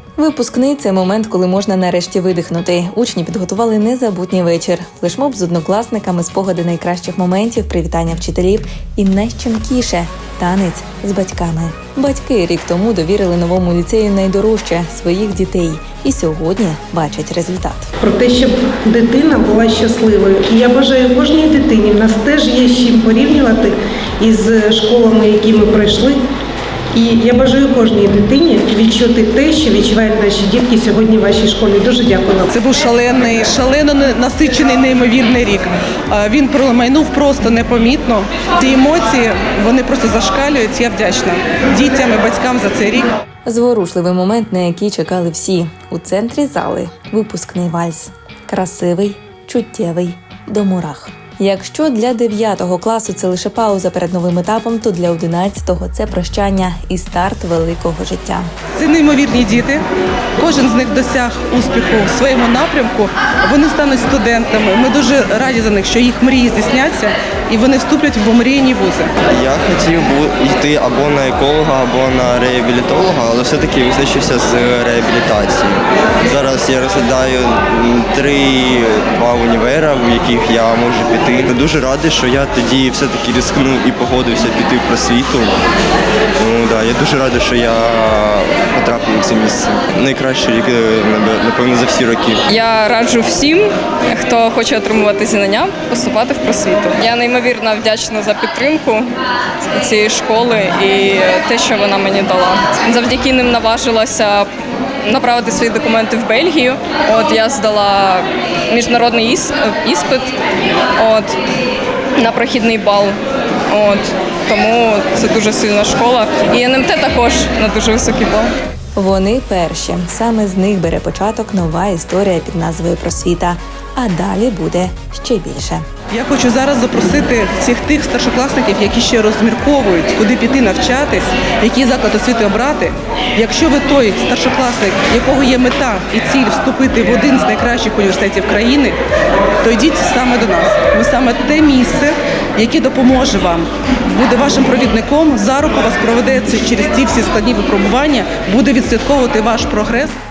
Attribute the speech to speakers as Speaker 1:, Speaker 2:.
Speaker 1: Випускний це момент, коли можна нарешті видихнути. Учні підготували незабутній вечір, флешмоб з однокласниками, спогади найкращих моментів, привітання вчителів і найщемкіше танець з батьками. Батьки рік тому довірили новому ліцею найдорожче своїх дітей, і сьогодні бачать результат.
Speaker 2: про те, щоб дитина була щасливою. І я бажаю кожній дитині. В нас теж є з чим порівнювати із школами, які ми пройшли. І я бажаю кожній дитині відчути те, що відчувають наші дітки сьогодні в вашій школі. Дуже дякую.
Speaker 3: Це був шалений, шалено не- насичений, неймовірний рік. Він промайнув просто непомітно. Ці емоції вони просто зашкалюють. Я вдячна дітям і батькам за цей рік.
Speaker 1: Зворушливий момент, на який чекали всі. У центрі зали випускний вальс. Красивий, чуттєвий, до мурах. Якщо для 9 класу це лише пауза перед новим етапом, то для 11-го це прощання і старт великого життя.
Speaker 3: Це неймовірні діти. Кожен з них досяг успіху в своєму напрямку. Вони стануть студентами. Ми дуже раді за них, що їх мрії здійсняться і вони вступлять в омріяні вузи.
Speaker 4: Я хотів йти або на еколога, або на реабілітолога, але все-таки визначився з реабілітації. Зараз я розглядаю три два універа, в яких я можу піти. Дуже радий, що я тоді все-таки рискнув і погодився піти в просвіту. Да, я дуже радий, що я потрапив у це місце. Найкращий рік, напевно, за всі роки.
Speaker 5: Я раджу всім, хто хоче отримувати знання, поступати в просвіту. Я неймовірно вдячна за підтримку цієї школи і те, що вона мені дала. Завдяки ним наважилася направити свої документи в Бельгію. От я здала міжнародний іс- іспит от, на прохідний бал. От, тому це дуже сильна школа. І НМТ також на дуже високий бал.
Speaker 1: Вони перші. Саме з них бере початок нова історія під назвою Просвіта. А далі буде ще більше.
Speaker 3: Я хочу зараз запросити всіх тих старшокласників, які ще розмірковують, куди піти навчатись, який заклад освіти обрати. Якщо ви той старшокласник, якого є мета і ціль вступити в один з найкращих університетів країни, то йдіть саме до нас. Ми саме те місце, яке допоможе вам, буде вашим провідником, за руку вас проведеться через ці всі складні випробування, буде відслідковувати ваш прогрес.